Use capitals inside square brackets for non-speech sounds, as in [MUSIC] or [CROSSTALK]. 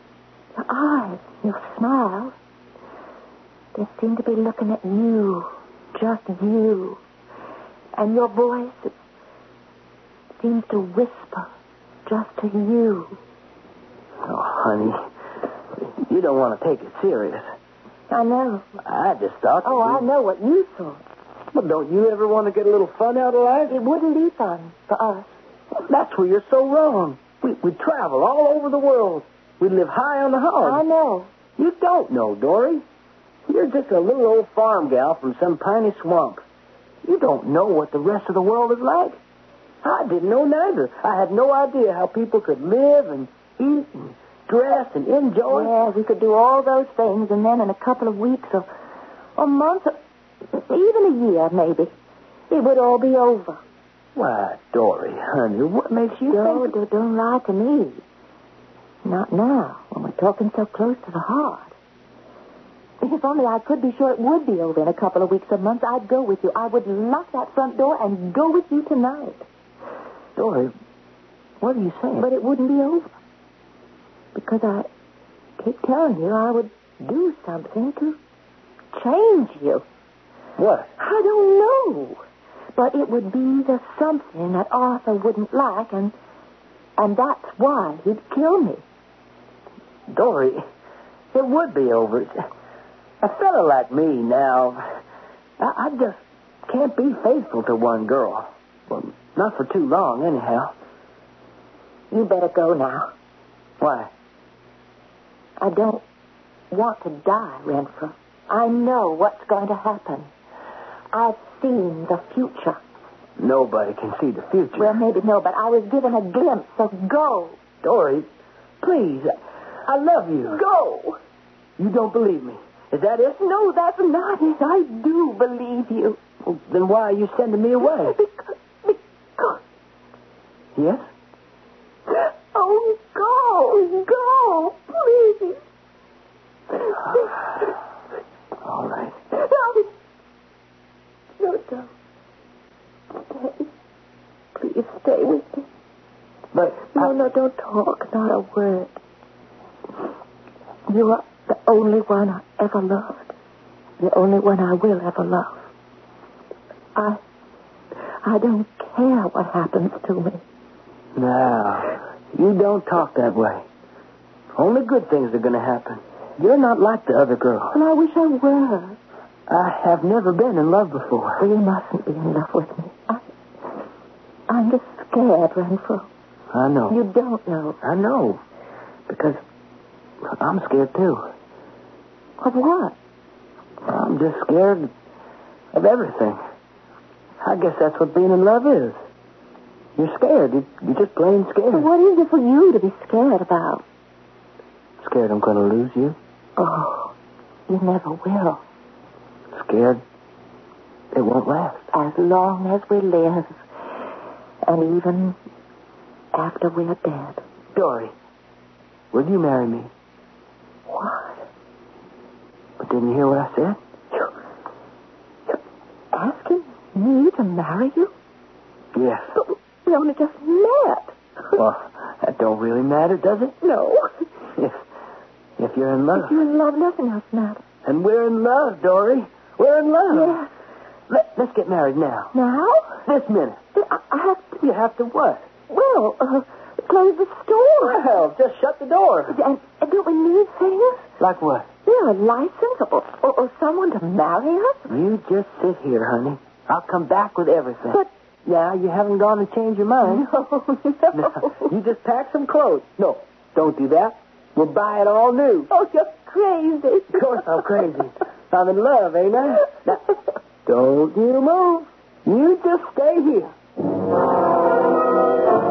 your eyes, your smile. They seem to be looking at you, just you. And your voice it seems to whisper just to you. Oh, honey, you don't want to take it serious. I know. I just thought. Oh, I know what you saw. Well, don't you ever want to get a little fun out of life? It wouldn't be fun for us. That's where you're so wrong. We, we travel all over the world. We live high on the hog. I know. You don't know, Dory. You're just a little old farm gal from some piney swamp. You don't know what the rest of the world is like. I didn't know neither. I had no idea how people could live and eat and dress and enjoy. Yeah, we could do all those things, and then in a couple of weeks or, or months, or even a year, maybe, it would all be over. Why, Dory, honey, what makes you No, think... don't, don't lie to me. Not now, when we're talking so close to the heart. If only I could be sure it would be over in a couple of weeks or months, I'd go with you. I would lock that front door and go with you tonight. Dory, what are you saying? But it wouldn't be over. Because I keep telling you I would do something to change you. what? I don't know. But it would be the something that Arthur wouldn't like, and and that's why he'd kill me. Dory, it would be over. A fella like me now, I, I just can't be faithful to one girl. Well, not for too long, anyhow. You better go now. Why? I don't want to die, Renfrew. I know what's going to happen. I've seen the future. Nobody can see the future. Well, maybe no, but I was given a glimpse, so go. Dory, please, I love you. Go! You don't believe me. Is that it? No, that's not it. I do believe you. Well, then why are you sending me [LAUGHS] away? Because, because, yes? oh, go, go, please. All right. No, no, don't. Stay. Please stay with me. But No, I, no, don't talk, not a word. You are the only one I ever loved. The only one I will ever love. I, I don't care what happens to me. now, you don't talk that way. Only good things are going to happen. You're not like the other girl. Well, I wish I were. I have never been in love before. Well, Oh, you mustn't be in love with me. I, I'm just scared, Renfro. I know. You don't know. I know. Because I'm scared too. Of what? I'm just scared of everything. I guess that's what being in love is. You're scared. You- You're just plain So scared. what is it for you to be scared about? Scared I'm going to lose you. Oh, you never will. Scared it won't last. As long as we live, and even after we're dead. Dory, will you marry me? Didn't you hear what I said? You, you're asking me to marry you? Yes. But we only just met. Well, that don't really matter, does it? No. If, if you're in love. If you're in love, nothing else matters. And we're in love, Dory. We're in love. Yes. Let, let's get married now. Now? This minute. But I, I have to, You have to what? well, uh, close the store. Well, just shut the door. And, and don't we need things? Like what? We are licensable. Or, or someone to marry us? [LAUGHS] You just sit here, honey. I'll come back with everything. But- now you haven't gone to change your mind. [LAUGHS] No, Now, no. you just pack some clothes. No, don't do that. We'll buy it all new. Oh, you're crazy. Of course I'm crazy. [LAUGHS] I'm in love, ain't I? Now, [LAUGHS] don't you move. You just stay here.